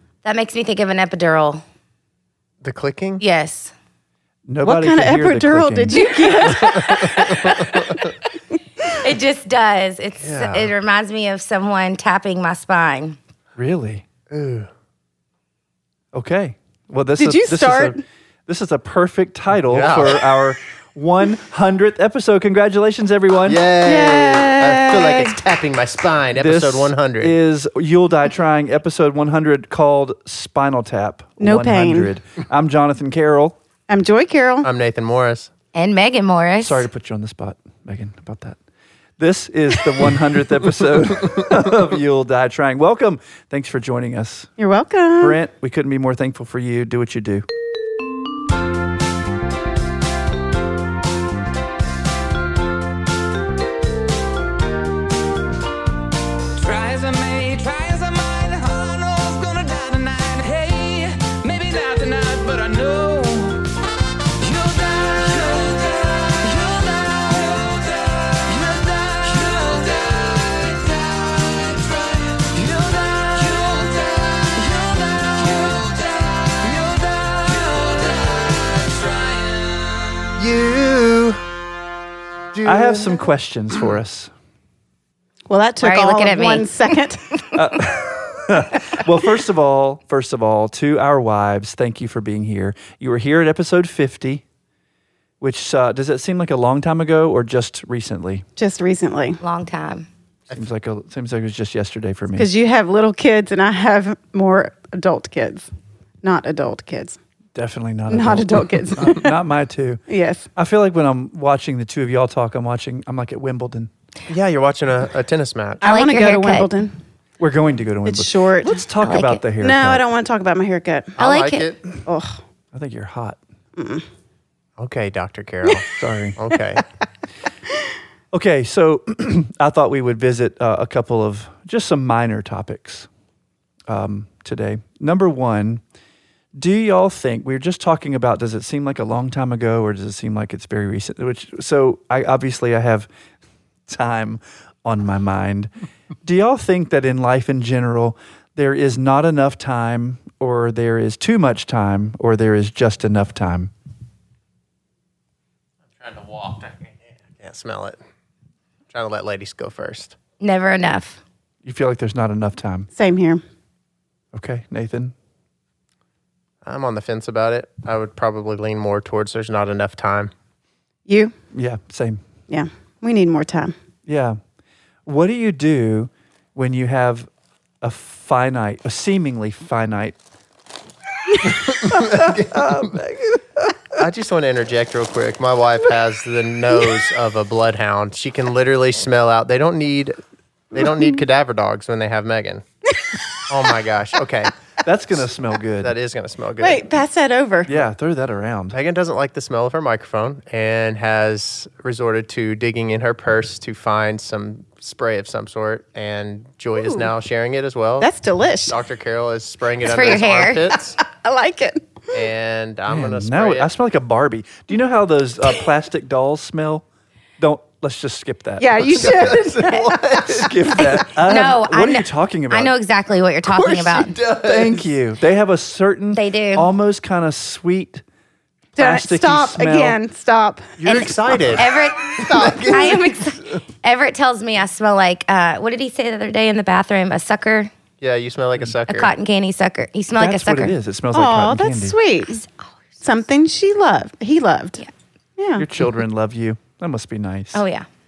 that makes me think of an epidural. The clicking? Yes. What Nobody kind of could hear the epidural clicking. did you get? It just does. It's Yeah. it reminds me of someone tapping my spine. Really? Ooh. Okay. Well, this Did is, you this start- Is a, this is a perfect title Yeah. for our 100th episode. Congratulations, everyone! Yay. I feel like it's tapping my spine. This Episode 100. is You'll Die Trying, episode 100, called Spinal Tap. No pain. 100. I'm Jonathan Carroll. I'm Joy Carroll. Uh, I'm Nathan Morris. And Megan Morris. Sorry to put you on the spot, Megan, about that. This is the 100th episode of You'll Die Trying. Welcome. Thanks for joining us. You're welcome. Brent, we couldn't be more thankful for you. Do what you do. Try as I may, try as I might, all I know is gonna die tonight. Hey, maybe not tonight, but I know. You'll die, you'll die, you'll die, you'll die, you'll die, you'll die, die, trying. You'll die, you'll die, you'll die, you'll die, you'll die, you'll die, You. trying. do- I have some questions for us. Well, that took Why are you all looking of at me? one second. Well, first of all, first of all, to our wives, thank you for being here. You were here at episode 50, which uh, does it seem like a long time ago or just recently? Just recently. Long time. Seems like a, seems like it was just yesterday for me. Because you have little kids and I have more adult kids. Not adult kids. Definitely not Not adult kids. not, not my two. yes. I feel like when I'm watching the two of y'all talk, I'm watching. I'm like at Wimbledon. Yeah, you're watching a, a tennis match. I, like want to your go haircut. to Wimbledon. We're going to go to Wimbledon. It's short. Let's talk I like about it. the haircut. no, I don't want to talk about my haircut. I, like, it. Oh, I think you're hot. Okay, Dr. Carroll. Sorry. Okay. Okay, so I thought we would visit uh, a couple of just some minor topics um, today. Number one, do y'all think we were just talking about? Does it seem like a long time ago, or does it seem like it's very recent? Which so I obviously I have time on my mind. do y'all think that in life in general there is not enough time, or there is too much time, or there is just enough time? trying to walk. I can't, smell it. trying to let ladies go first. Never enough. You feel like there's not enough time. same here. Okay, Nathan. I'm on the fence about it. I would probably lean more towards there's not enough time. You? Yeah, same. Yeah. We need more time. Yeah. What do you do when you have a finite, a seemingly finite? I just want to interject real quick. My wife has the nose of a bloodhound. She can literally smell out. They don't need they don't need cadaver dogs when they have Megan. Oh my gosh. Okay. That's gonna smell good. That is going to smell good. Wait, pass that over. yeah, throw that around. Megan doesn't like the smell of her microphone and has resorted to digging in her purse to find some spray of some sort. And Joy is now sharing it as well. That's delish. Dr. Carroll is spraying it It's under for his your hair. armpits. I like it. and I'm Man, going to now spray I it. smell like a Barbie. Do you know how those uh, plastic dolls smell? Don't. Let's just skip that. Yeah, you should. skip that. I no, have- what I are kn- you talking about? I know exactly what you're talking about. Thank you. They have a certain, They do. almost kind of sweet. Don't- plasticky Stop smell. again. Stop. You're excited. Everett, I am. Ex- Everett tells me I smell like uh, what did he say the other day in the bathroom? A sucker, Yeah, you smell like a a sucker. cotton candy sucker. You smell That's like a what it sucker. is. It smells like Oh, cotton that's candy. sweet. Something she loved. He loved. Yeah. Your children love you. That must be nice. Oh yeah.